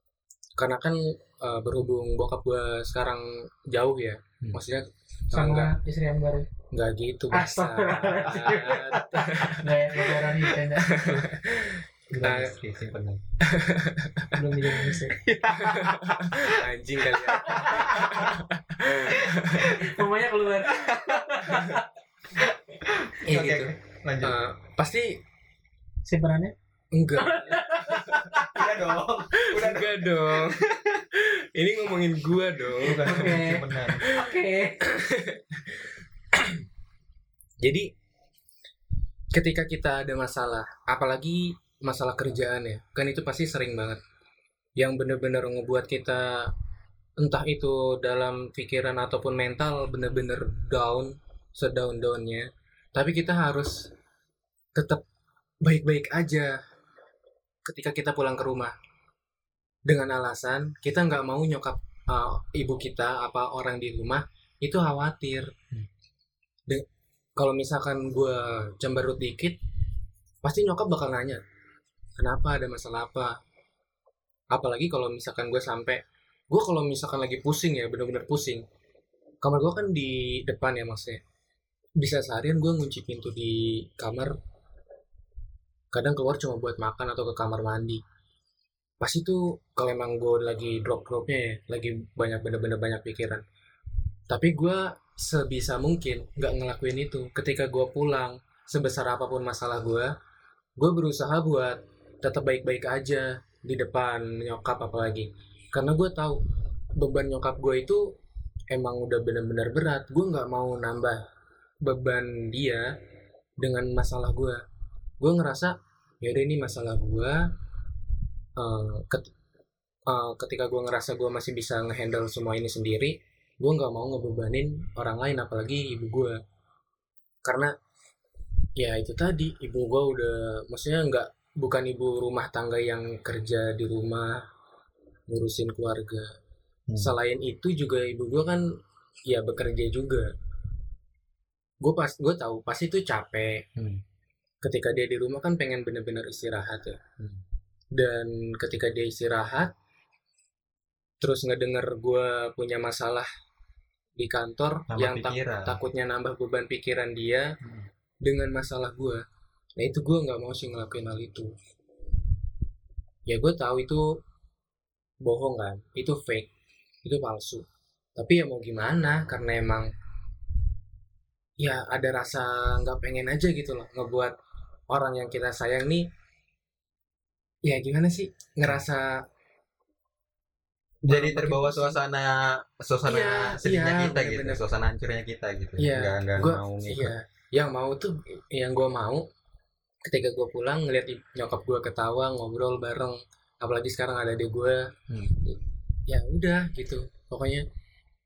Karena kan eh, berhubung bokap gue sekarang jauh ya, Hmm. maksudnya sama istri yang baru nggak gitu bahasa. Astagfirullahaladzim. nggak ya nggak ada orang gitu ya, nggak. Nah, Oke, simpen aja. belum jadi misteri anjing kali ya. Mamanya keluar. Iya Oke, gitu. oke. Lanjut. Eh, pasti Simpenannya? enggak. Udah dong. Udah dong. enggak dong. Ini ngomongin gua dong. Bukan Oke. simpenan. Oke. Jadi ketika kita ada masalah, apalagi masalah kerjaan ya, kan itu pasti sering banget. Yang bener-bener ngebuat kita entah itu dalam pikiran ataupun mental bener-bener down, sedown-downnya. Tapi kita harus tetap baik-baik aja ketika kita pulang ke rumah. Dengan alasan kita nggak mau nyokap eh, uh, ibu kita apa orang di rumah itu khawatir kalau misalkan gue cemberut dikit pasti nyokap bakal nanya kenapa ada masalah apa apalagi kalau misalkan gue sampai gue kalau misalkan lagi pusing ya bener-bener pusing kamar gue kan di depan ya maksudnya bisa seharian gue ngunci pintu di kamar kadang keluar cuma buat makan atau ke kamar mandi pasti tuh kalau emang gue lagi drop-dropnya ya lagi banyak bener-bener banyak pikiran tapi gue sebisa mungkin nggak ngelakuin itu ketika gue pulang sebesar apapun masalah gue gue berusaha buat tetap baik-baik aja di depan nyokap apalagi karena gue tahu beban nyokap gue itu emang udah benar-benar berat gue nggak mau nambah beban dia dengan masalah gue gue ngerasa ya ini masalah gue Eh, ket- eh, ketika gue ngerasa gue masih bisa ngehandle semua ini sendiri gue nggak mau ngebebanin orang lain apalagi ibu gue karena ya itu tadi ibu gue udah maksudnya nggak bukan ibu rumah tangga yang kerja di rumah ngurusin keluarga Hmm. selain itu juga ibu gue kan ya bekerja juga gue pas gue tahu pasti itu capek Hmm. ketika dia di rumah kan pengen bener-bener istirahat ya Hmm. dan ketika dia istirahat terus ngedenger gue punya masalah di kantor Nambah yang tak- pikiran. takutnya nambah beban pikiran dia Hmm. dengan masalah gue nah itu gue nggak mau sih ngelakuin hal itu ya gue tahu itu bohong kan itu fake itu palsu tapi ya mau gimana karena emang ya ada rasa nggak pengen aja gitu loh ngebuat orang yang kita sayang nih ya gimana sih ngerasa jadi Makin terbawa pusing. suasana suasana gitu Iya, sedihnya iya, kita gitu bener-bener. suasana hancurnya kita gitu Iya, nggak nggak gua- mau gitu. ngikut iya yang mau tuh yang gue mau ketika gue pulang ngeliat i- nyokap gue ketawa ngobrol bareng apalagi sekarang ada di gue Hmm. ya udah gitu pokoknya